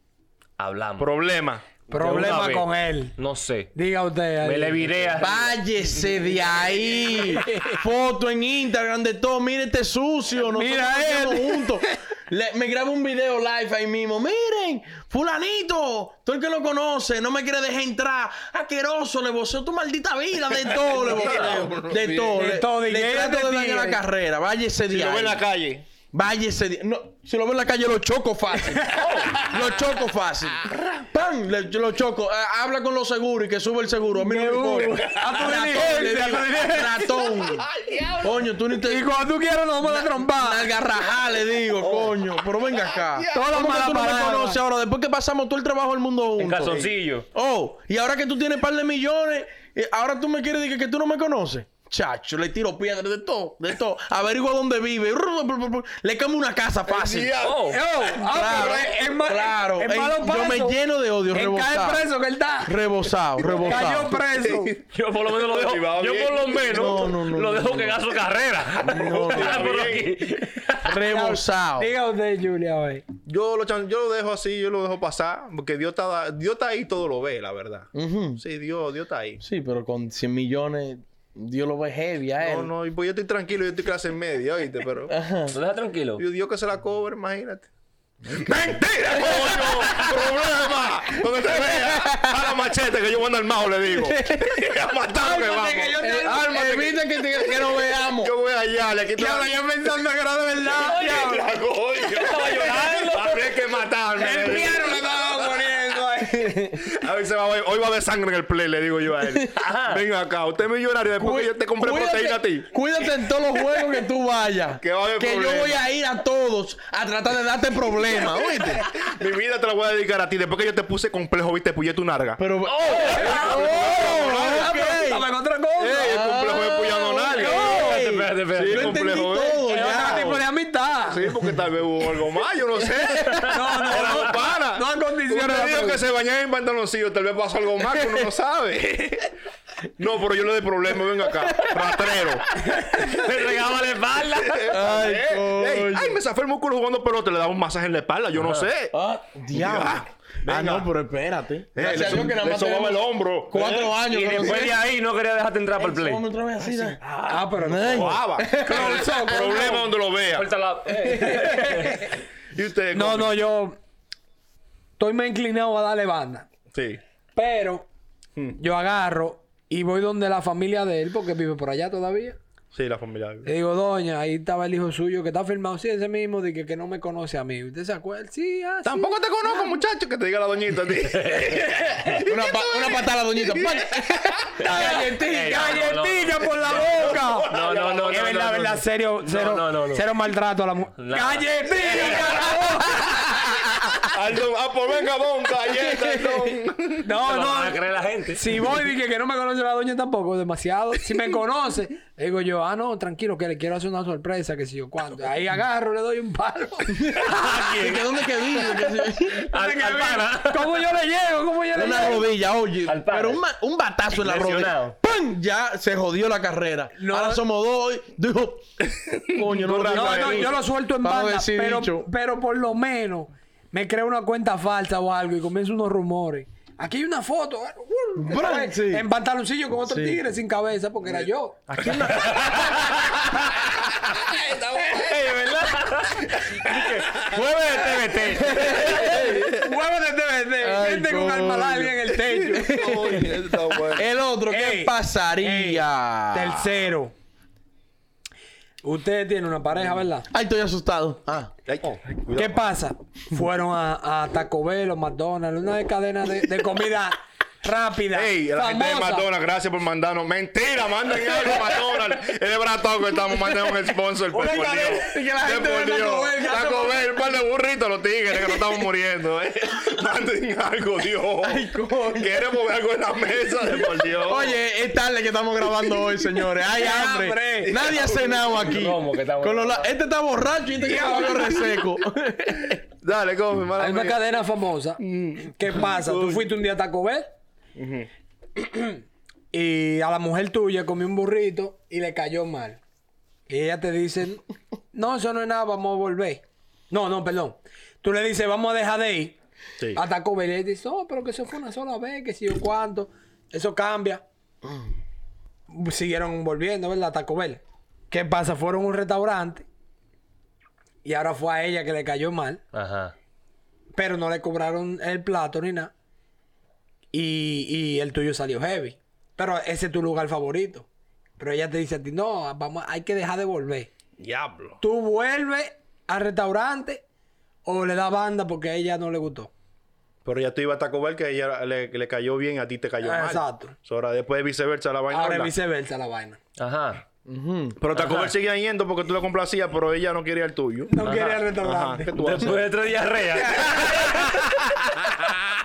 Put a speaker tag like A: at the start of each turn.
A: hablamos.
B: Problema.
C: Problema
B: vez.
C: con él.
A: no sé.
C: Diga usted. ahí.
A: Me le viré a...
D: Váyese de ahí. Foto en Instagram de todo. Mire este sucio. Nosotros
C: Mira
D: nos
C: él.
D: vemos juntos. Le- me grabo un video live ahí mismo. Miren, fulanito. Todo el que lo conoce no me quiere dejar entrar. Aqueroso, le voceo tu maldita vida. De todo, le voceo. De todo.
C: De
D: Le,
C: todo,
D: le
C: diguete,
D: trato de dañar la
C: tigre.
D: carrera. Váyese de
B: Si lo ve en la
D: ahí.
B: calle.
D: Váyese de no, Si lo veo en la calle, lo choco fácil. lo choco fácil. ¡Pam! Le- yo lo choco. Ah, habla con los seguros y que sube el seguro. A mí no me importa.
C: A tu
D: Ratón, le
C: diligencia, a tu
D: digo,
C: diligencia.
D: ratón. Coño, tú ni
C: Y
D: te.
C: cuando tú quieras nos vamos a trombar.
D: Algarrajá, le digo,
C: Oh.
D: coño. Pero venga acá.
C: Todas las
D: ¿Cómo que
C: malas
D: tú no me
C: palabras.
D: conoces ahora? Después que pasamos todo el trabajo del mundo
A: En
D: juntos.
A: calzoncillo.
D: Oh, y ahora que tú tienes par de millones, eh, ahora tú me quieres decir que tú no me conoces. Chacho, le tiro piedras de todo, de todo. Averigua dónde vive. Le cambio una casa fácil.
A: Oh,
C: Oh, ah,
D: Claro,
C: pero es- es ma-
D: claro.
C: es
D: Ey,
C: malo
D: yo
C: para
D: me
C: eso.
D: lleno de odio,
C: Él
D: rebotado.
C: cae preso que él da.
D: Rebosado,
C: Cayó
D: rebosado.
C: preso.
A: yo por lo menos lo dejo.
B: Y va
A: Yo
B: bien.
A: por lo menos
D: No, no, no,
A: lo dejo
D: no,
A: que haga su carrera.
D: No, no,
A: Ah, por aquí.
D: Rebosado.
C: Diga usted, Julia, hoy.
B: Yo lo, chan- yo lo dejo así, yo lo dejo pasar, porque Dios está, da- Dios está ahí y todo lo ve, la verdad.
D: Ujú.
B: Sí, Dios, Dios está ahí.
D: Sí, pero con 100 millones, Dios lo ve heavy a
B: No,
D: él.
B: no, y pues yo estoy tranquilo, yo estoy clase en media, oíste, pero...
A: Lo deja tranquilo.
B: Dios, Dios que se la cobre, imagínate. ¡Mentira, coño! ¡Problema! Donde te vea, a la machete que yo mando armado, le digo. a matar que vamos.
C: que yo te-
B: Eh,
D: Eh,
B: ármate que-
D: evita que, te- que no veamos.
B: yo voy allá, le quito la...
C: yo pensando que era de verdad.
B: Oye, la coño. Estaba llorando. Habría que matarme. le digo.
C: estaba poniendo
B: A ver, se va, a- hoy va a haber sangre en el play, le digo yo a él. Venga acá, usted es millonario, después que yo te compré
D: Cuídate-
B: proteína a ti.
D: Cuídate en todos los juegos que tú vayas.
B: Que va a haber
D: yo
B: problema.
D: voy a ir a todos a tratar de darte problemas, ¿oíste?
B: Mi vida te la voy a dedicar a ti, después que yo te puse complejo, viste, puyé tu narga.
D: Pero. ¡Oh!
B: oh,
D: ah, ok.
C: otra
B: ¡Ey,
C: cosa.
B: el complejo de puyando narga!
D: ok.
B: Espérate, espérate, espérate.
D: Yo
B: Sí,
D: entendí
B: complejo, ¿eh?
D: todo
C: Es otro tipo de
D: ya.
C: amistad.
B: Sí, porque tal vez hubo algo más, yo no sé.
C: No, no,
B: Era
C: no.
B: un pana.
C: No en condiciones
B: Usted
C: de
B: dijo
C: hacerlo.
B: que se bañaba en pantaloncillo, tal vez pasó algo más que uno no sabe. No, pero yo le doy problema, venga acá. Rastrero.
A: Le regaba la espalda.
D: Ay,
B: Eh, ey,
D: coño.
B: ay, me zafé el músculo jugando pelota, le daba un masaje en la espalda, yo no sé.
D: Ah, diablo.
B: Venga.
D: Ah, no, pero espérate.
B: Eh,
D: Gracias a Dios que nada
B: le
D: más
B: sobaba
D: tenemos
B: el hombro. eh,
D: Cuatro años.
A: Y
D: que no
A: después
D: sé.
A: de ahí no quería dejarte entrar para el play.
D: Sobame otra vez así, da.
C: Ah, pero no.
D: Ay.
B: Sobaba. problema donde lo vea.
A: Suelta la- eh.
B: Y usted.
C: No,
B: coño.
C: no, yo estoy más inclinado a darle banda.
B: Sí.
A: Hmm.
C: Pero yo agarro y voy donde la familia de él, porque vive por allá todavía.
B: Sí, la familia.
C: Le digo, doña, ahí estaba el hijo suyo que está firmado. Sí, ese mismo, de que, que no me conoce a mí. ¿Usted se acuerda? Sí, ah, sí.
B: Tampoco te conozco, muchacho, que te diga la doñita. a ti.
D: Una, pa- una patada, doñita.
A: Ey,
D: Galletita.
C: ¡Galletita por la boca!
A: No, no, no.
C: Es
A: no,
C: verdad,
A: no,
C: verdad,
A: no.
C: serio, cero,
A: no, no, no.
C: cero maltrato a la mujer.
A: Nada.
B: Aldo, ah, pues venga, don, galleta, don.
C: No,
A: No, no. van a
C: no.
A: creer la gente.
C: Si voy dije que no me conoce la doña tampoco, demasiado. Si me conoce, le digo yo, ah, no, tranquilo, que le quiero hacer una sorpresa, que si yo cuando. Ahí agarro, le doy un palo.
D: ¿Y que dónde que vive?
A: Al, al pana.
C: ¿Cómo yo le llego? ¿Cómo yo le
D: Una
C: llego?
D: rodilla, oye.
A: Al padre.
D: Pero un, ma- un batazo en la
A: Lesionado.
D: rodilla. ¡Pam! Ya se jodió la carrera.
C: No.
D: Ahora somos dos. y- Dijo, coño, no,
C: No,
B: eh.
C: no, yo lo suelto en
D: Vamos a
C: banda,
D: decir
C: pero,
D: dicho.
C: pero por lo menos me creo una cuenta falsa o algo y comienzo unos rumores. Aquí hay una foto. uh,
D: Bro,
C: ¿sabes?
D: sí.
C: En pantaloncillo con otro tigre sin cabeza porque era yo.
A: Muévete, vete.
C: Huevo de TVT.
D: Ay,
C: Gente con
D: coño.
C: alma en el techo.
B: Oye, está
A: Pues,
B: bueno.
D: El otro, ¿qué
C: Ey, ey,
D: pasaría?
C: tercero. Ustedes tienen una pareja, ¿verdad?
D: Ay, estoy asustado. Ah.
B: Ay, ay, cuidado.
C: ¿Qué pasa? Fueron a, a Taco Bell o McDonald's, una de cadena de, de comida rápida.
B: Ey, a la gente de
C: famosa.
B: McDonald's, gracias por mandarnos. Mentira, manden algo a McDonald's. Es de brato que estamos mandando un sponsor. Pues, por
C: Oiga,
B: Dios.
C: y que la
B: Sí,
C: gente
B: por
C: de Taco
B: Dios.
C: Bell, ya
B: Taco
C: somos-
B: Bell, un par de burritos los tigres que no estamos muriendo. Eh. Manden algo, Dios.
D: Ay, coño.
B: Queremos ver algo en la mesa, de por Dios.
A: Oh.
D: Oye, es tarde que estamos grabando hoy, señores. Hay hambre.
C: hambre.
D: Nadie ha cenado aquí.
A: ¿Cómo que estamos
D: Con los la- Este está borracho y este que está medio reseco.
B: dale, come, mala
C: Hay una
B: mía.
C: cadena famosa. ¿Qué pasa? Tú fuiste un día a Taco Bell y a la mujer tuya comió un burrito y le cayó mal. Y ella te dice, no, eso no es nada, vamos a volver. No, no, perdón. Tú le dices, vamos a dejar de ir
B: Sí.
C: a Taco Bell. Y ella dice, oh, pero que eso fue una sola vez, que si yo cuánto. Eso cambia. Siguieron volviendo, ¿verdad? A Taco Bell. ¿Qué pasa? Fueron a un restaurante y ahora fue a ella que le cayó mal
A: Ajá.
C: pero no le cobraron el plato ni nada. Y, y el tuyo salió heavy. Pero ese es tu lugar favorito. Pero ella te dice a ti, no, vamos, hay que dejar de volver.
B: Diablo.
C: ¿Tú vuelves al restaurante o le das banda porque a ella no le gustó?
B: Pero ya tú ibas a Taco Bell que ella le, le cayó bien, a ti te cayó mal.
C: Ah, Exacto.
B: So, ahora después viceversa la vaina.
C: Ahora es
B: habla.
C: viceversa la vaina.
A: Ajá.
B: Pero Taco Bell seguía yendo porque tú lo complacías, pero ella no quería el tuyo.
C: No quiere ir al
B: Ajá,
C: restaurante.
B: ¿qué tú haces?
A: Después de tres diarreas.